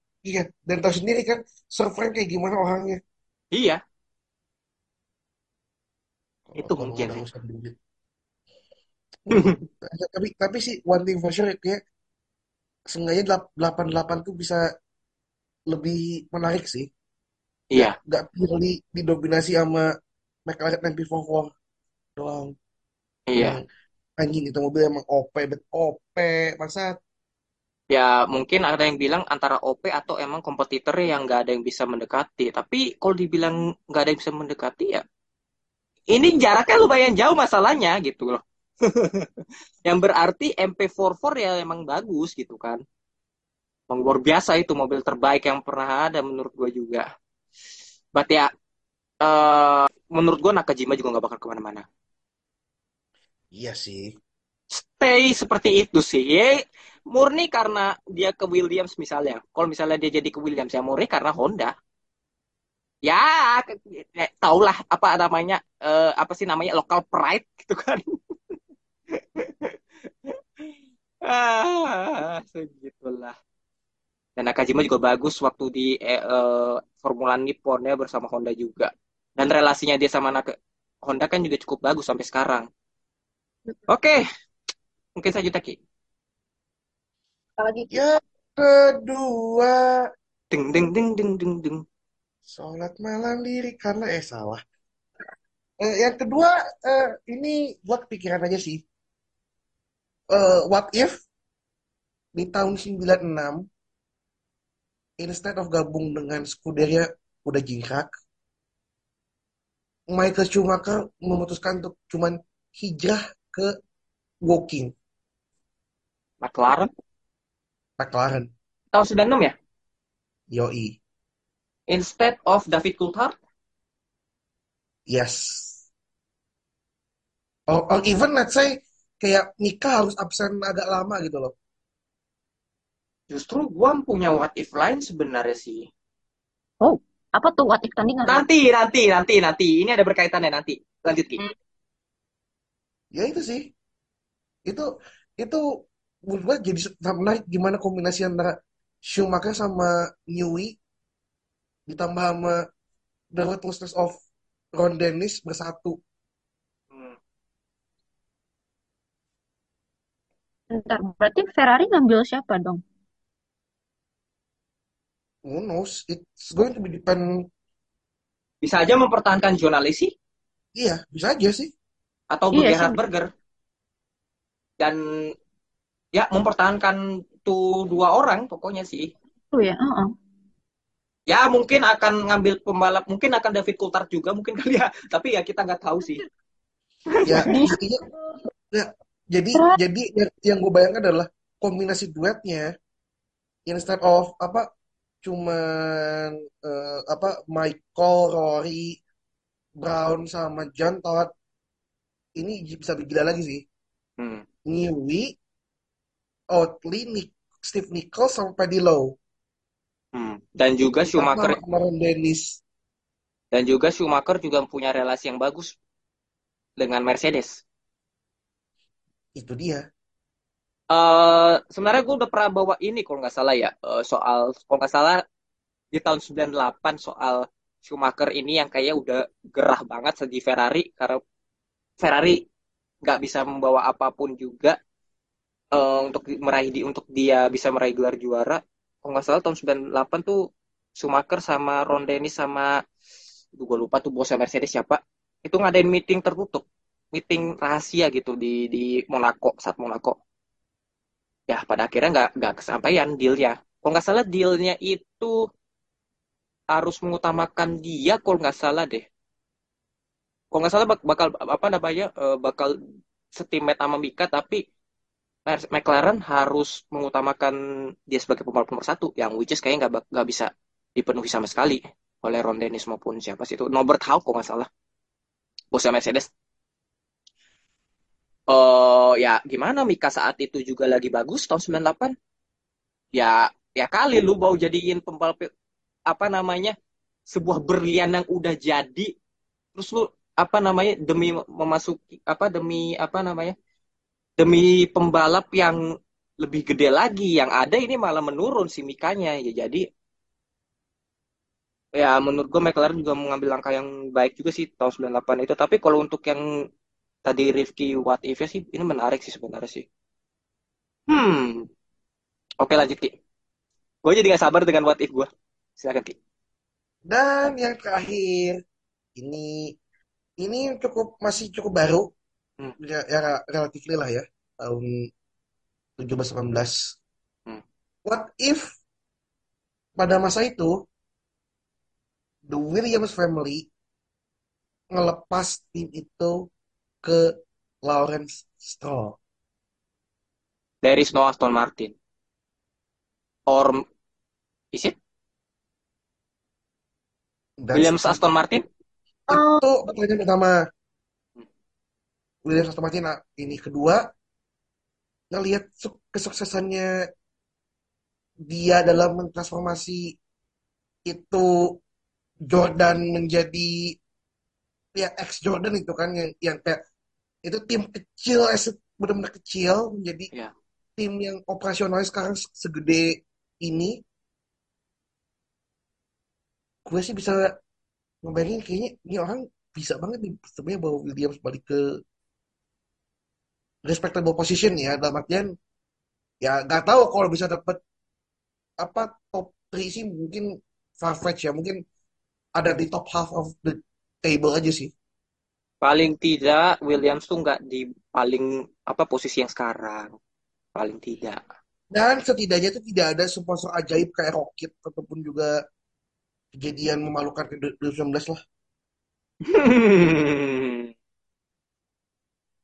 Iya dan tahu sendiri kan surfer kayak gimana orangnya. Iya. Kalau- Itu mungkin urusan duit. tapi tapi sih one thing for sure kayak delap- 88 tuh bisa lebih menarik sih. Iya. Nggak purely didominasi sama McLaren MP44 doang. Iya. Yang anjing itu mobil emang OP bet OP masa ya mungkin ada yang bilang antara OP atau emang kompetitor yang nggak ada yang bisa mendekati. Tapi kalau dibilang nggak ada yang bisa mendekati ya ini jaraknya lumayan jauh masalahnya gitu loh. Yang berarti MP44 ya emang bagus gitu kan. Emang luar biasa itu mobil terbaik yang pernah ada menurut gue juga. But ya eh, menurut gue Nakajima juga nggak bakal ke mana-mana. Iya sih. Stay seperti itu sih. Ya murni karena dia ke Williams misalnya. Kalau misalnya dia jadi ke Williams ya murni karena Honda. Ya ya, taulah apa namanya eh, apa sih namanya local pride gitu kan. Ah segitulah. Dan Nakajima juga bagus waktu di eh, eh, Formula Nippon ya bersama Honda juga dan relasinya dia sama Naka Honda kan juga cukup bagus sampai sekarang. Oke mungkin saja Taki Apalagi? Yang kedua ding ding ding ding ding ding. Sholat malam diri karena eh salah. Eh, yang kedua eh, ini buat pikiran aja sih. Eh, what if di tahun 96 instead of gabung dengan Scuderia udah jingkrak Michael Schumacher memutuskan untuk cuman hijrah ke Woking McLaren? McLaren. Tahun 96 ya? Yoi. Instead of David Coulthard? Yes. Or, or even let's say kayak Mika harus absen agak lama gitu loh. Justru gua punya what if lain sebenarnya sih apa tuh what if tandingan? nanti nanti nanti nanti ini ada berkaitannya nanti lanjut Ki ya itu sih itu itu menurut gue jadi menarik gimana kombinasi antara Schumacher sama Newey ditambah sama The Ruthlessness of Ron Dennis bersatu Hmm. Bentar, berarti Ferrari ngambil siapa dong? Who knows? It's going to be depend. Bisa aja mempertahankan jurnalis sih Iya, bisa aja sih. atau Iya Gerhard sih. Berger dan ya mempertahankan tuh dua orang pokoknya sih. Itu ya. heeh. Ya mungkin akan ngambil pembalap, mungkin akan David Coulthard juga mungkin kali ya. Tapi ya kita nggak tahu sih. Ya, jadinya, ya, jadi jadi yang, yang gue bayangkan adalah kombinasi duetnya instead of apa cuman eh, apa Michael, Rory, Brown sama John Todd ini bisa gila lagi sih. Hmm. Newey, Oatley, Nick, Steve Nichols sama Paddy Lowe Hmm. Dan juga Schumacher Dennis. dan juga Schumacher juga punya relasi yang bagus dengan Mercedes. Itu dia. Eh sebenarnya gue udah pernah bawa ini kalau nggak salah ya eh, soal kalau nggak salah di tahun 98 soal Schumacher ini yang kayak udah gerah banget di Ferrari karena Ferrari nggak bisa membawa apa pun juga eh, untuk meraih di untuk dia bisa meraih gelar juara. Kalau nggak salah tahun 98 tuh Schumacher sama Ron Dennis sama gue lupa tuh bosnya Mercedes siapa itu ngadain meeting tertutup meeting rahasia gitu di di Monaco saat Monaco ya pada akhirnya nggak nggak kesampaian dealnya. Kalau nggak salah dealnya itu harus mengutamakan dia kalau nggak salah deh. Kalau nggak salah bak- bakal apa namanya eh, bakal setimet sama Mika tapi McLaren harus mengutamakan dia sebagai pembalap nomor satu yang which is kayaknya nggak nggak bisa dipenuhi sama sekali oleh Ron Dennis maupun siapa sih itu. Norbert Haug kalau nggak salah. Bosnya Mercedes eh ya gimana Mika? Saat itu juga lagi bagus tahun 98 ya ya kali lu mau jadiin pembalap apa namanya sebuah berlian yang udah jadi. Terus lu apa namanya demi memasuki apa demi apa namanya demi pembalap yang lebih gede lagi yang ada ini malah menurun si Mikanya. Ya jadi ya menurut gue McLaren juga mengambil langkah yang baik juga sih tahun 98 itu. Tapi kalau untuk yang tadi Rifki what if ya sih? Ini menarik sih sebenarnya sih. Hmm. Oke lanjut Ki. Gue jadi gak sabar dengan what if gue silakan Ki. Dan yang terakhir ini ini cukup masih cukup baru. Hmm. ya, ya relatif lah ya tahun 17-18 Hmm. What if pada masa itu the Williams family ngelepas tim itu ke Lawrence Stroll there is no Aston Martin. Or is it? Dan Williams Aston Martin? Oh, itu pertanyaan pertama Hmm. Williams Aston Martin nah, ini kedua ngelihat su- kesuksesannya dia dalam mentransformasi itu Jordan menjadi ya ex Jordan itu kan yang yang kayak itu tim kecil benar-benar kecil. Menjadi ya tim yang operasional sekarang se- segede ini. Gue sih bisa ngebayangin kayaknya ini orang bisa banget nih sebenarnya bawa Williams balik ke respectable position ya. Dalam artian ya nggak tahu kalau bisa dapet apa top 3 sih mungkin farfetch ya. Mungkin ada di top half of the table aja sih paling tidak Williams tuh nggak di paling apa posisi yang sekarang. Paling tidak. Dan setidaknya itu tidak ada sponsor ajaib kayak Rocket ataupun juga kejadian memalukan ke 2019 lah.